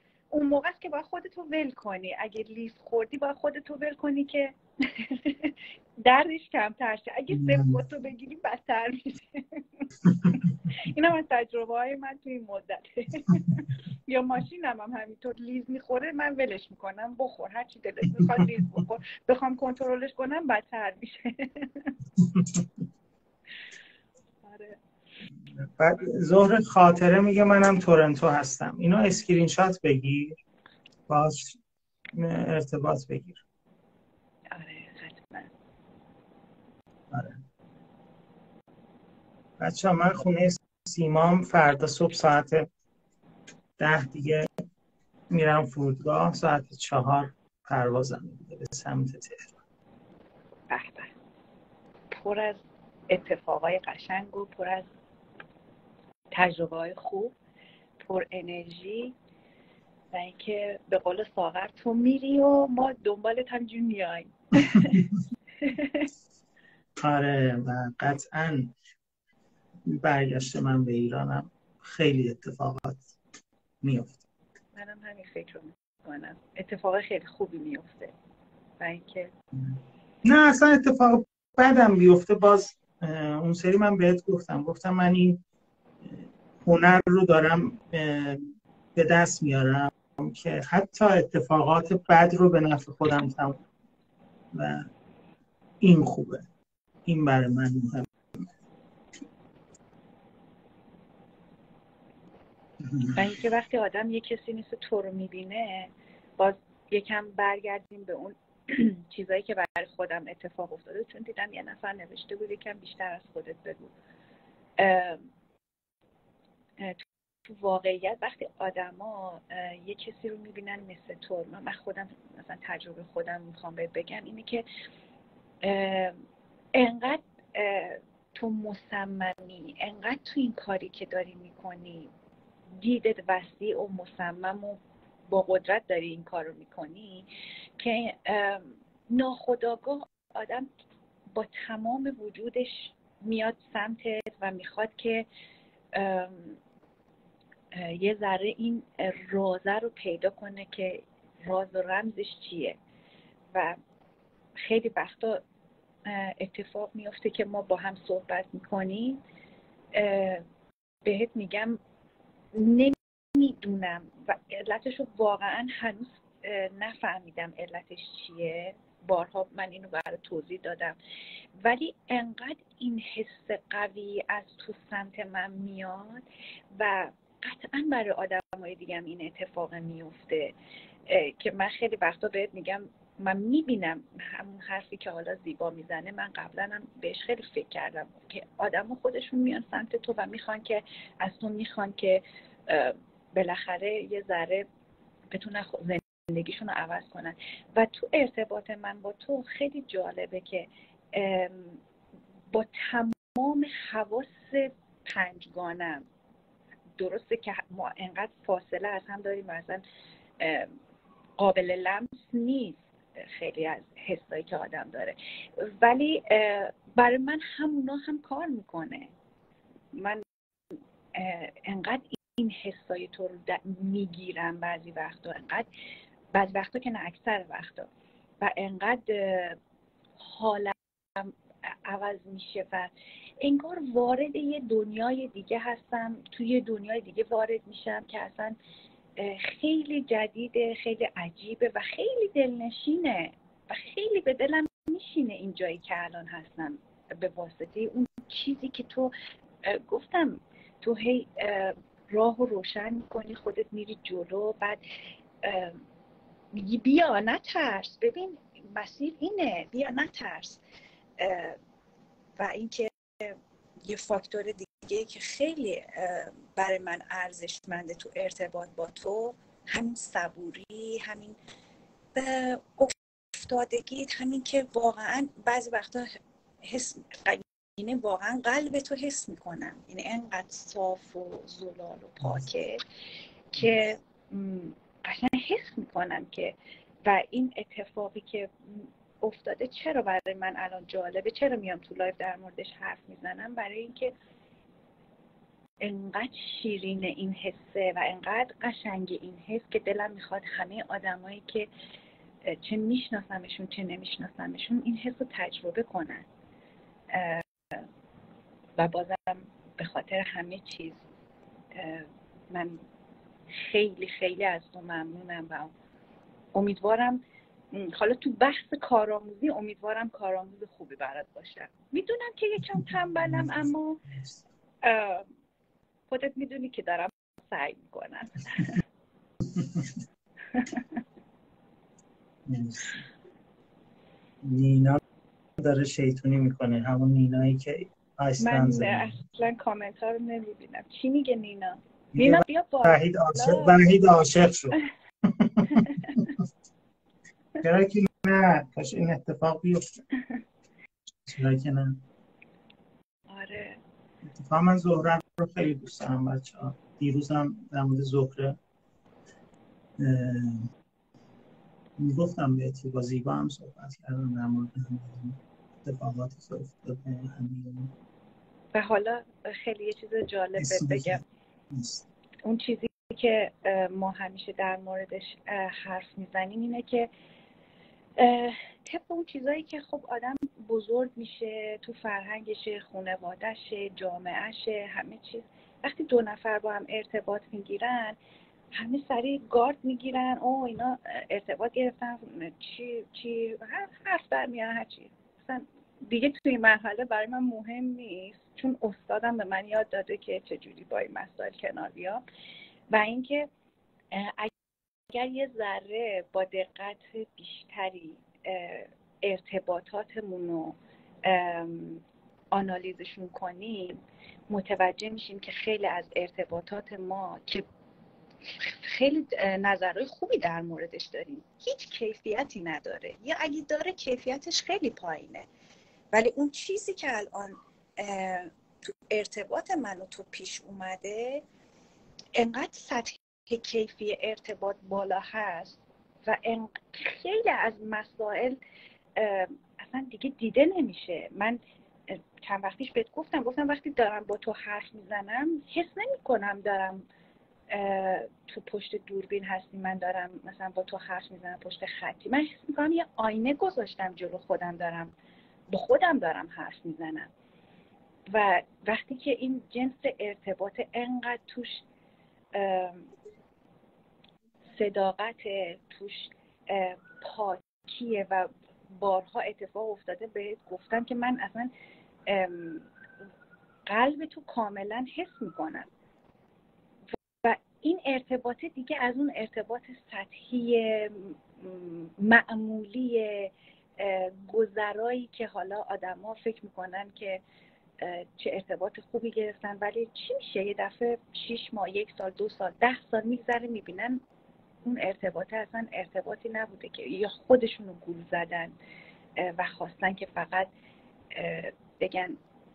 اون موقع است که باید خودتو ول کنی. اگه لیز خوردی باید خودتو ول کنی که دردش کمتر شه. اگه سفوتو بگیری بدتر میشه. این هم از تجربه های من توی این مدت. یا ماشینم هم همینطور لیز می‌خوره من ولش می‌کنم. بخور. هرچی دلت می‌خواد لیز بخور. بخوام کنترلش کنم بدتر میشه. بعد ظهر خاطره میگه منم تورنتو هستم. اینو اسکرین شات بگیر باز ارتباط بگیر. آره بچه من خونه سیمام فردا صبح ساعت ده دیگه میرم فرودگاه. ساعت چهار پروازم به سمت تهران. به. پر از اتفاقای قشنگ و پر از تجربه های خوب پر انرژی و اینکه به قول ساغر تو میری و ما دنبالت همجور میایم آره و قطعا برگشت من به ایرانم خیلی اتفاقات میفته منم همین فکر می‌کنم. اتفاق خیلی خوبی میفته و اینکه نه اصلا اتفاق بدم بیفته. باز اون سری من بهت گفتم. گفتم من این هنر رو دارم به دست میارم که حتی اتفاقات بد رو به نفع خودم تمام و این خوبه. این برای من مهم و اینکه وقتی آدم یه کسی مثل تو رو می‌بینه باز یکم برگردیم به اون چیزایی که برای خودم اتفاق افتاده. چون دیدم یه نفر نوشته بود یکم بیشتر از خودت بگو. تو واقعیت وقتی آدما یه کسی رو می‌بینن مثل تو من خودم مثلا تجربه خودم می‌خوام بهت بگم اینه که انقدر تو مصممی انقدر تو این کاری که داری می‌کنی دیدت وسیع و مصمم و با قدرت داری این کار رو می‌کنی که ناخداگاه آدم با تمام وجودش میاد سمتت و می‌خواد که یه ذره این رازه رو پیدا کنه که راز و رمزش چیه. و خیلی وقتا اتفاق میفته که ما با هم صحبت می‌کنیم. بهت میگم نمی‌دونم و علتش رو واقعا هنوز نفهمیدم علتش چیه. بارها من اینو برای توضیح دادم. ولی انقدر این حس قوی از تو سمت من میاد و قطعا برای آدم های دیگم این اتفاق میفته که من خیلی وقتا بهت میگم من می‌بینم همون حرفی که حالا زیبا می‌زنه. من قبلا هم بهش خیلی فکر کردم که آدم خودشون میان سمت تو و می‌خوان که از تو می‌خوان که بالاخره یه ذره بتونن زندگیشون رو عوض کنن. و تو ارتباط من با تو خیلی جالبه که با تمام حواس پنجگانم درسته که ما انقدر فاصله از هم داریم مثلا قابل لمس نیست خیلی از حسایی که آدم داره. ولی برای من همونا هم کار می‌کنه. من انقدر این حسای تو رو می‌گیرم بعضی وقتا. انقدر بعضی وقتا که نه اکثر وقتا. و انقدر حالم عوض میشه و انگار وارد یه دنیای دیگه هستم توی دنیای دیگه وارد میشم که اصلا خیلی جدیده خیلی عجیبه و خیلی دلنشینه و خیلی به دلم میشینه این جایی که الان هستم. به واسطه اون چیزی که تو گفتم تو هی راه و روشن می‌کنی خودت میری جلو بعد میگی بیا نترس. ببین مسیر اینه بیا نترس. و اینکه یه فاکتور دیگه که خیلی برای من ارزشمنده تو ارتباط با تو همین صبوری همین افتادگی همین که واقعا بعضی وقتا حس اینه واقعا قلب تو حس می‌کنم. این انقدر صاف و زلال و پاکه که قشنگ حس می‌کنم که و این اتفاقی که افتاده چرا برای من الان جالبه؟ چرا میام تو لایف در موردش حرف می‌زنم؟ برای اینکه انقدر شیرین این حسه و انقدر قشنگ این حس که دلم می‌خواد همه آدمایی که چه میشناسمشون چه نمیشناسمشون این حس رو تجربه کنن. و بازم به خاطر همه چیز من خیلی خیلی از تو ممنونم و امیدوارم حالا تو بحث کارآموزی امیدوارم کارآموز خوبی برات باشم می‌دونم که یکم تنبلم اما خودت می‌دونی که دارم سعی می‌کنم. نینا داره شیطونی می‌کنه همون نینایی که من اصلا کامنت ها رو نمی‌بینم. چی میگه نینا؟ نینا بیا با وحید عاشق وحید عاشق شد چرا که نه؟ کاش این اتفاق بیفته چرا که نه؟ آره. اتفاق من زهره رو خیلی دوست دارم بچه ها دیروزم در مورد زهره می‌گفتم بهتی با زیبا هم صحبت کردم در مورد اتفاقاتی که افتاده همین. و حالا خیلی یه چیز جالب بگم. اون چیزی که ما همیشه در موردش حرف می‌زنیم اینه که طبق اون چیزایی که خب آدم بزرگ میشه تو فرهنگشه خانوادهشه جامعهشه همه چیز. وقتی دو نفر با هم ارتباط می‌گیرن همه سریع گارد می‌گیرن. او اینا ارتباط گرفتن. چی چی؟ حرف در میارن هرچی مثلا دیگه توی این مرحله برای من مهم نیست. چون استادم به من یاد داده که چجوری با این مسائل کنار بیام. و اینکه اگر یه ذره با دقت بیشتری ارتباطاتمون رو آنالیزشون کنیم متوجه میشیم که خیلی از ارتباطات ما که خیلی نظرهای خوبی در موردش داریم. هیچ کیفیتی نداره. یا اگه داره کیفیتش خیلی پایینه. ولی اون چیزی که الان تو ارتباط من و تو پیش اومده انقدر سطح کیفی ارتباط بالا هست و خیلی از مسائل اصلا دیگه دیده نمیشه. من چند وقتیش بهت گفتم گفتم وقتی دارم با تو حرف می‌زنم حس نمی کنم دارم تو پشت دوربین هستی من دارم مثلا با تو حرف می‌زنم پشت خطی. من حس می‌کنم یه آینه گذاشتم جلو خودم دارم با خودم دارم حرف می‌زنم. و وقتی که این جنس ارتباط انقدر توش صداقت توش پاکیه و بارها اتفاق افتاده بهت گفتم که من اصلا قلب تو کاملا حس می‌کنم. و این ارتباط دیگه از اون ارتباط سطحی معمولی گذرایی که حالا آدما فکر می‌کنن که چه ارتباط خوبی گرفتن ولی چی میشه؟ یه دفعه شیش ماه یک سال دو سال ده سال میگذره می‌بینن اون ارتباط اصلا ارتباطی نبوده که یا خودشون رو گول زدن و خواستن که فقط بگن